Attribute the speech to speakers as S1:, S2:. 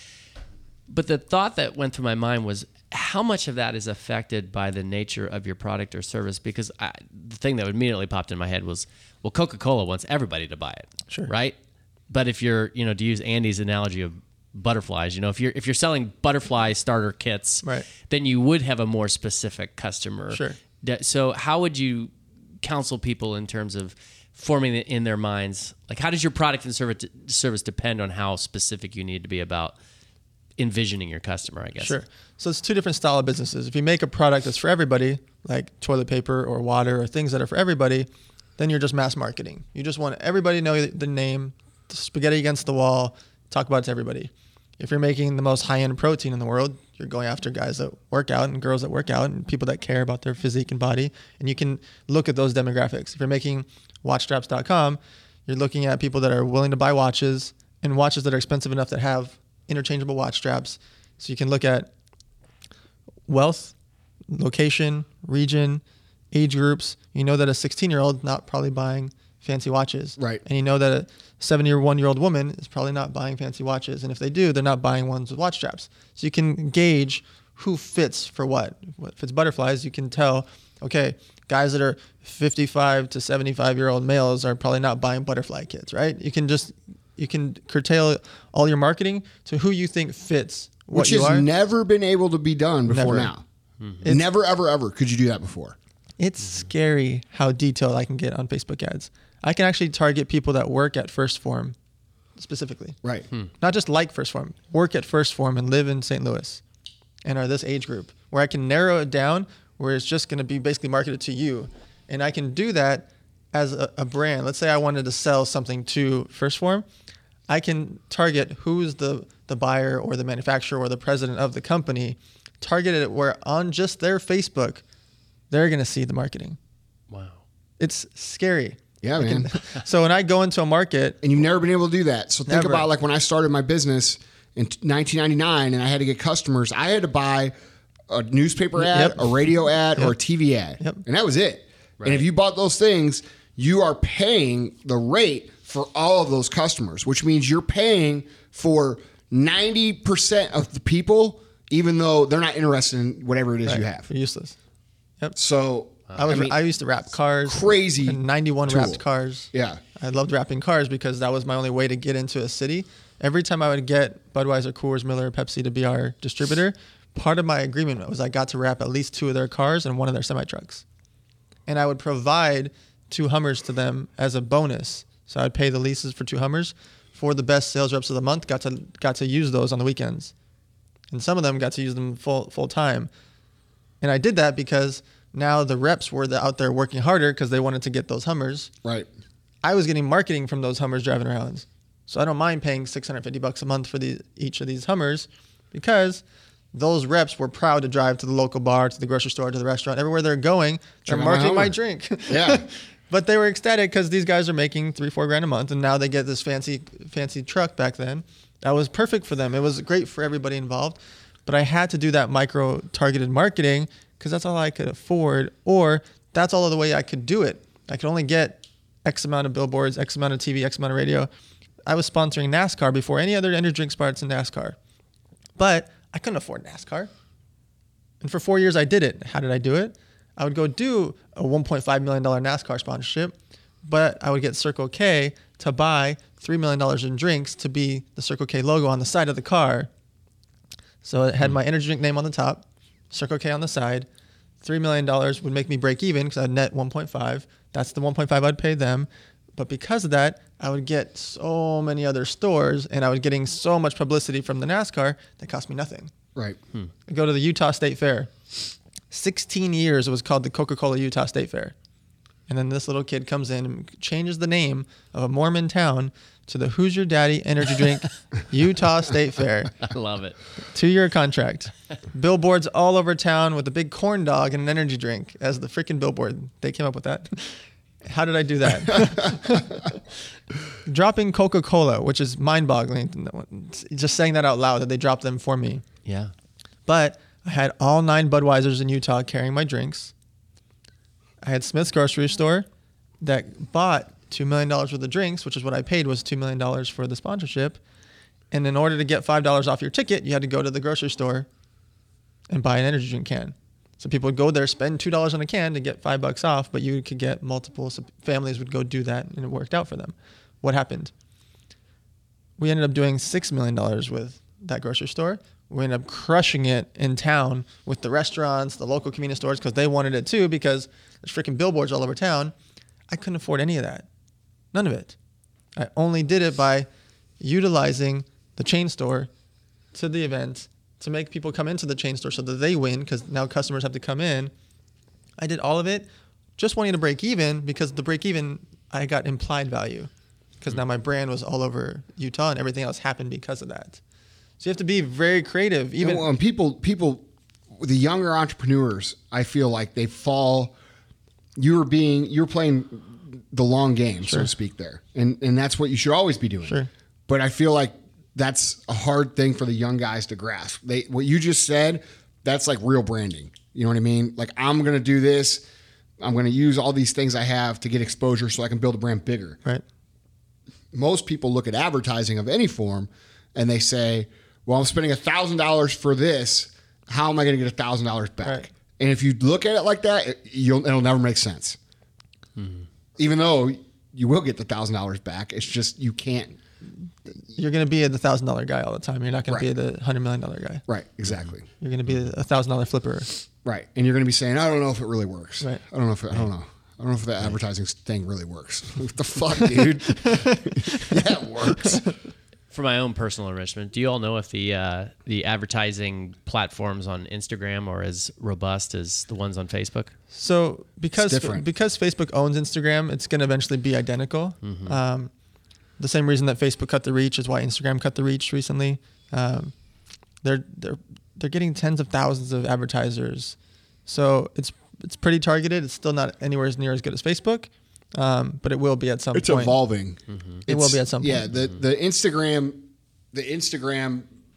S1: But the thought that went through my mind was how much of that is affected by the nature of your product or service? Because I, the thing that immediately popped in my head was, well, Coca Cola wants everybody to buy it,
S2: Sure.
S1: right? But if you're, you know, to use Andy's analogy of butterflies, you know, if you're if you're selling butterfly starter kits,
S2: Right.
S1: then you would have a more specific customer.
S2: Sure.
S1: So how would you counsel people in terms of forming it in their minds? Like, how does your product and service service depend on how specific you need to be about envisioning your customer? I guess.
S2: Sure. So it's two different style of businesses. If you make a product that's for everybody, like toilet paper or water or things that are for everybody, then you're just mass marketing. You just want everybody to know the name, the spaghetti against the wall, talk about it to everybody. If you're making the most high-end protein in the world, you're going after guys that work out and girls that work out and people that care about their physique and body. And you can look at those demographics. If you're making watchstraps.com, you're looking at people that are willing to buy watches and watches that are expensive enough that have interchangeable watch straps. So you can look at wealth, location, region, age groups. You know that a 16 year old not probably buying fancy watches.
S3: Right.
S2: And you know that a 71 year old woman is probably not buying fancy watches. And if they do, they're not buying ones with watch straps. So you can gauge who fits for what. What fits butterflies, you can tell, okay, guys that are 55 to 75 year old males are probably not buying butterfly kits, right? You can just, you can curtail all your marketing to who you think fits what
S3: Which
S2: you
S3: has
S2: are.
S3: never been able to be done before
S2: Never.
S3: now. Mm-hmm.
S2: It's-
S3: Never, ever, ever could you do that before.
S2: It's mm-hmm. scary how detailed I can get on Facebook ads. I can actually target people that work at First Form specifically.
S3: Right. Hmm.
S2: Not just like First Form, work at First Form and live in St. Louis and are this age group where I can narrow it down where it's just going to be basically marketed to you. And I can do that as a, a brand. Let's say I wanted to sell something to First Form. I can target who's the, the buyer or the manufacturer or the president of the company, target it where on just their Facebook, they're going to see the marketing.
S1: Wow.
S2: It's scary.
S3: Yeah,
S2: I can-
S3: man.
S2: so when I go into a market,
S3: and you've never been able to do that. So think
S2: Never.
S3: about like when I started my business in 1999 and I had to get customers, I had to buy a newspaper ad,
S2: Yep.
S3: a radio ad, or a TV ad.
S2: Yep.
S3: And that was it. And if you bought those things, you are paying the rate for all of those customers, which means you're paying for 90% of the people, even though they're not interested in whatever it is you have.
S2: They're useless. Yep.
S3: So
S2: I was I,
S3: mean,
S2: used to wrap cars.
S3: crazy
S2: and 91
S3: tool.
S2: wrapped cars.
S3: Yeah.
S2: I loved wrapping cars because that was my only way to get into a city. Every time I would get Budweiser, Coors, Miller, Pepsi to be our distributor, part of my agreement was I got to wrap at least two of their cars and one of their semi trucks. And I would provide two Hummers to them as a bonus. So I'd pay the leases for two Hummers. For the best sales reps of the month, got to got to use those on the weekends, and some of them got to use them full full time. And I did that because now the reps were the, out there working harder because they wanted to get those Hummers.
S3: right.
S2: I was getting marketing from those Hummers driving around. So I don't mind paying 650 bucks a month for the, each of these Hummers because those reps were proud to drive to the local bar, to the grocery store, to the restaurant, everywhere they're going. They're
S3: out my
S2: marketing my drink.
S3: Yeah.
S2: but they were ecstatic because these guys are making three, four grand a month, and now they get this fancy, fancy truck back then. That was perfect for them. It was great for everybody involved. But I had to do that micro targeted marketing because that's all I could afford, or that's all the way I could do it. I could only get X amount of billboards, X amount of TV, X amount of radio. I was sponsoring NASCAR before any other energy drink spots in NASCAR, but I couldn't afford NASCAR. And for four years, I did it. How did I do it? I would go do a $1.5 million NASCAR sponsorship, but I would get Circle K to buy $3 million in drinks to be the Circle K logo on the side of the car. So it had hmm. my energy drink name on the top, Circle K on the side. $3 million would make me break even because I'd net 1.5. That's the 1.5 I'd pay them. But because of that, I would get so many other stores and I was getting so much publicity from the NASCAR that cost me nothing.
S3: Right.
S2: I go to the Utah State Fair. 16 years it was called the Coca-Cola Utah State Fair. And then this little kid comes in and changes the name of a Mormon town to the Who's Your Daddy Energy Drink Utah State Fair.
S1: I love it.
S2: Two year contract. Billboards all over town with a big corn dog and an energy drink as the freaking billboard. They came up with that. How did I do that? Dropping Coca Cola, which is mind boggling. Just saying that out loud that they dropped them for me.
S1: Yeah.
S2: But I had all nine Budweisers in Utah carrying my drinks. I had Smith's grocery store that bought $2 million worth of drinks, which is what I paid was $2 million for the sponsorship. And in order to get $5 off your ticket, you had to go to the grocery store and buy an energy drink can. So people would go there, spend $2 on a can to get five bucks off, but you could get multiple. Families would go do that and it worked out for them. What happened? we ended up doing six million dollars with that grocery store. We ended up crushing it in town with the restaurants, the local convenience stores, because they wanted it too. Because there's freaking billboards all over town. I couldn't afford any of that, none of it. I only did it by utilizing the chain store to the event to make people come into the chain store so that they win because now customers have to come in. I did all of it just wanting to break even because the break even I got implied value because now my brand was all over Utah and everything else happened because of that. So you have to be very creative. Even
S3: Even when um, people, people, the younger entrepreneurs, I feel like they fall. You're being, you're playing the long game, so to speak. There, and and that's what you should always be doing.
S2: Sure.
S3: But I feel like that's a hard thing for the young guys to grasp. They, what you just said, that's like real branding. You know what I mean? Like I'm gonna do this. I'm gonna use all these things I have to get exposure, so I can build a brand bigger
S2: right,
S3: most people look at advertising of any form and they say, well, I'm spending $1,000 for this. How am I going to get $1,000 back?
S2: Right.
S3: And if you look at it like that, it, you'll, it'll never make sense. Hmm. Even though you will get the $1,000 back, it's just you can't.
S2: you're going to be the thousand dollar guy all the time. You're not going
S3: Right.
S2: to be the hundred million dollar guy.
S3: Right, exactly.
S2: You're going to be a thousand dollar flipper.
S3: Right. And you're going to be saying, I don't know if it really works.
S2: Right.
S3: I don't know if it, I don't know. I don't know if that advertising thing really works. What the fuck, dude? yeah, it works.
S1: For my own personal enrichment, do you all know if the uh, the advertising platforms on Instagram are as robust as the ones on Facebook?
S2: So because because Facebook owns Instagram, it's going to eventually be identical. Um, the same reason that Facebook cut the reach is why Instagram cut the reach recently. Um, they're they're they're getting tens of thousands of advertisers, so it's it's pretty targeted. It's still not anywhere as near as good as Facebook, um, but it will be at some point.
S3: It's
S2: point.
S3: evolving. Mm-hmm.
S2: It will be at some
S3: Yeah,
S2: point.
S3: the the mm-hmm. Instagram, the Instagram,